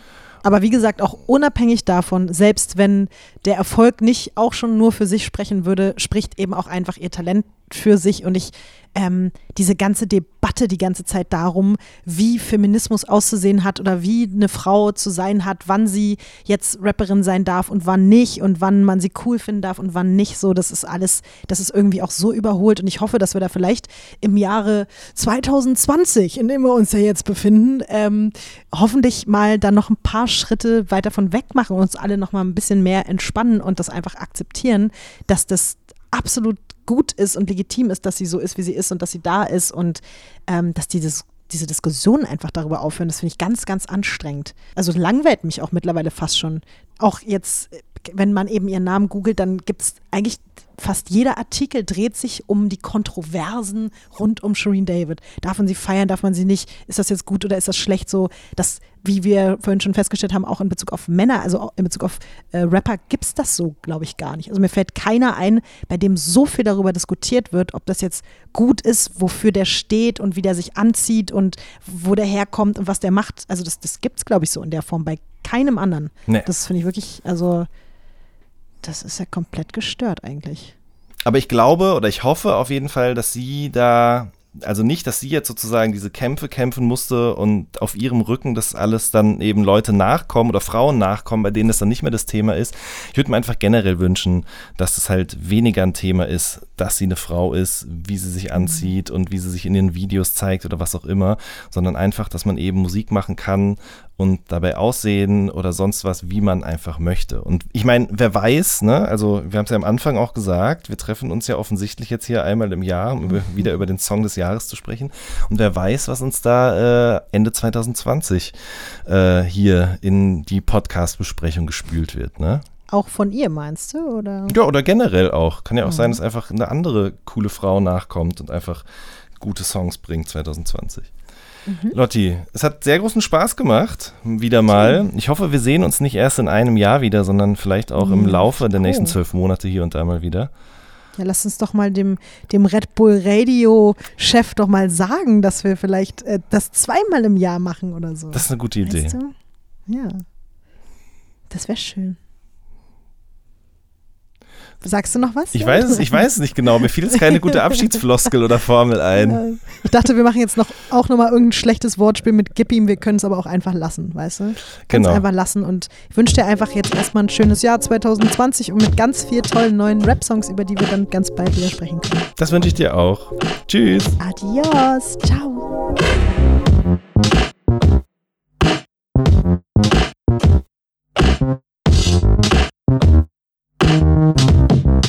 Aber wie gesagt, auch unabhängig davon, selbst wenn der Erfolg nicht auch schon nur für sich sprechen würde, spricht eben auch einfach ihr Talent für sich. Und ich ähm, diese ganze Debatte die ganze Zeit darum, wie Feminismus auszusehen hat oder wie eine Frau zu sein hat, wann sie jetzt Rapperin sein darf und wann nicht und wann man sie cool finden darf und wann nicht. So, das ist alles, das ist irgendwie auch so überholt und ich hoffe, dass wir da vielleicht im Jahre 2020, in dem wir uns ja jetzt befinden, ähm, hoffentlich mal dann noch ein paar Schritte weiter von weg machen und uns alle noch mal ein bisschen mehr entspannen und das einfach akzeptieren, dass das absolut gut ist und legitim ist, dass sie so ist, wie sie ist und dass sie da ist und ähm, dass dieses diese Diskussionen einfach darüber aufhören, das finde ich ganz, ganz anstrengend. Also langweilt mich auch mittlerweile fast schon. Auch jetzt, wenn man eben ihren Namen googelt, dann gibt es eigentlich fast jeder Artikel dreht sich um die Kontroversen rund um Shireen David. Darf man sie feiern, darf man sie nicht? Ist das jetzt gut oder ist das schlecht? So, das, wie wir vorhin schon festgestellt haben, auch in Bezug auf Männer, also in Bezug auf äh, Rapper, gibt es das so, glaube ich, gar nicht. Also mir fällt keiner ein, bei dem so viel darüber diskutiert wird, ob das jetzt gut ist, wofür der steht und wie der sich anzieht und wo der herkommt und was der macht. Also das, das gibt es, glaube ich, so in der Form bei keinem anderen. Nee. Das finde ich wirklich, also das ist ja komplett gestört eigentlich. Aber ich glaube oder ich hoffe auf jeden Fall, dass sie da also nicht, dass sie jetzt sozusagen diese Kämpfe kämpfen musste und auf ihrem Rücken das alles dann eben Leute nachkommen oder Frauen nachkommen, bei denen das dann nicht mehr das Thema ist. Ich würde mir einfach generell wünschen, dass es halt weniger ein Thema ist, dass sie eine Frau ist, wie sie sich anzieht und wie sie sich in den Videos zeigt oder was auch immer, sondern einfach, dass man eben Musik machen kann und dabei aussehen oder sonst was, wie man einfach möchte. Und ich meine, wer weiß, ne, also wir haben es ja am Anfang auch gesagt, wir treffen uns ja offensichtlich jetzt hier einmal im Jahr, um über, wieder über den Song des Jahres zu sprechen. Und wer weiß, was uns da äh, Ende 2020 äh, hier in die Podcast-Besprechung gespült wird, ne? Auch von ihr meinst du? Oder? Ja, oder generell auch. Kann ja auch mhm. sein, dass einfach eine andere coole Frau nachkommt und einfach gute Songs bringt 2020. Mhm. Lotti, es hat sehr großen Spaß gemacht, wieder mal. Ich hoffe, wir sehen uns nicht erst in einem Jahr wieder, sondern vielleicht auch im Laufe der nächsten zwölf Monate hier und da mal wieder. Ja, lass uns doch mal dem, dem Red Bull Radio-Chef doch mal sagen, dass wir vielleicht äh, das zweimal im Jahr machen oder so. Das ist eine gute Idee. Weißt du? Ja. Das wäre schön. Sagst du noch was? Ich weiß es, ich weiß es nicht genau. Mir fiel jetzt keine gute Abschiedsfloskel oder Formel ein. Ich dachte, wir machen jetzt noch auch nochmal irgendein schlechtes Wortspiel mit Gib ihm. Wir können es aber auch einfach lassen, weißt du? Können Genau. einfach lassen und ich wünsche dir einfach jetzt erstmal ein schönes Jahr 2020 und mit ganz vielen tollen neuen Rap-Songs, über die wir dann ganz bald wieder sprechen können. Das wünsche ich dir auch. Tschüss. Adios. Ciao. Thank